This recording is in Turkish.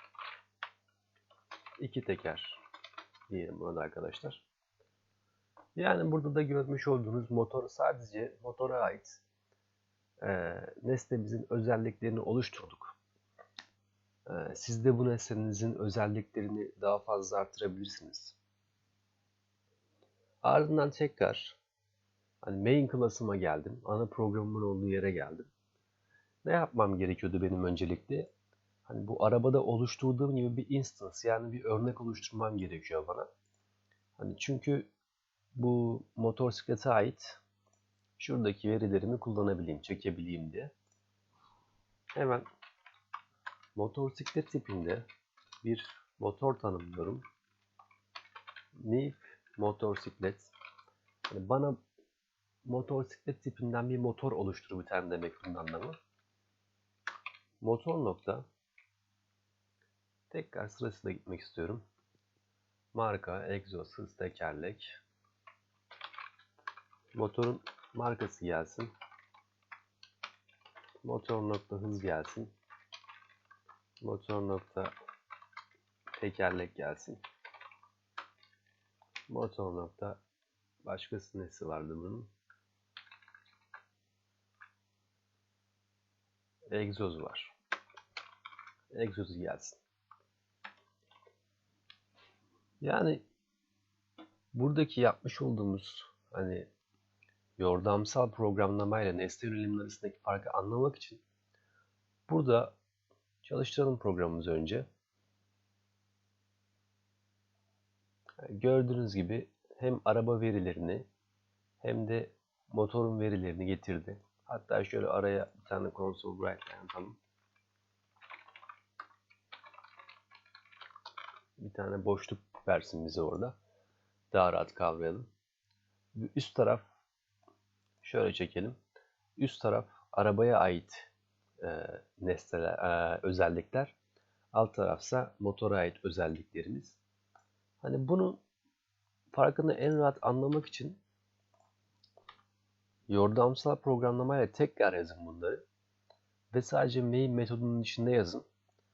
2 teker diyelim buna da arkadaşlar. Yani burada da görmüş olduğunuz motor sadece motora ait e, nesnemizin özelliklerini oluşturduk. E, siz de bu nesnenizin özelliklerini daha fazla artırabilirsiniz. Ardından tekrar hani main class'ıma geldim. Ana programımın olduğu yere geldim. Ne yapmam gerekiyordu benim öncelikle? Hani bu arabada oluşturduğum gibi bir instance yani bir örnek oluşturmam gerekiyor bana. Hani çünkü bu motosiklete ait şuradaki verilerimi kullanabileyim, çekebileyim diye. Hemen motosiklet tipinde bir motor tanımlıyorum. Nif motosiklet. Yani bana motosiklet tipinden bir motor oluştur bir tane demek bunun anlamı. Motor nokta tekrar sırasıyla gitmek istiyorum. Marka, egzoz, hız, tekerlek, motorun markası gelsin. Motor nokta hız gelsin. Motor nokta tekerlek gelsin. Motor nokta başkası nesi vardı bunun? Egzoz var. Egzoz gelsin. Yani buradaki yapmış olduğumuz hani yordamsal programlamayla nesne yönelim arasındaki farkı anlamak için burada çalıştıralım programımızı önce. Gördüğünüz gibi hem araba verilerini hem de motorun verilerini getirdi. Hatta şöyle araya bir tane console write yapalım. Bir tane boşluk versin bize orada. Daha rahat kavrayalım. Üst taraf şöyle çekelim. Üst taraf arabaya ait e, nesneler, e, özellikler. Alt tarafsa motora ait özelliklerimiz. Hani bunun farkını en rahat anlamak için yordamsal programlamayla tekrar yazın bunları. Ve sadece main metodunun içinde yazın.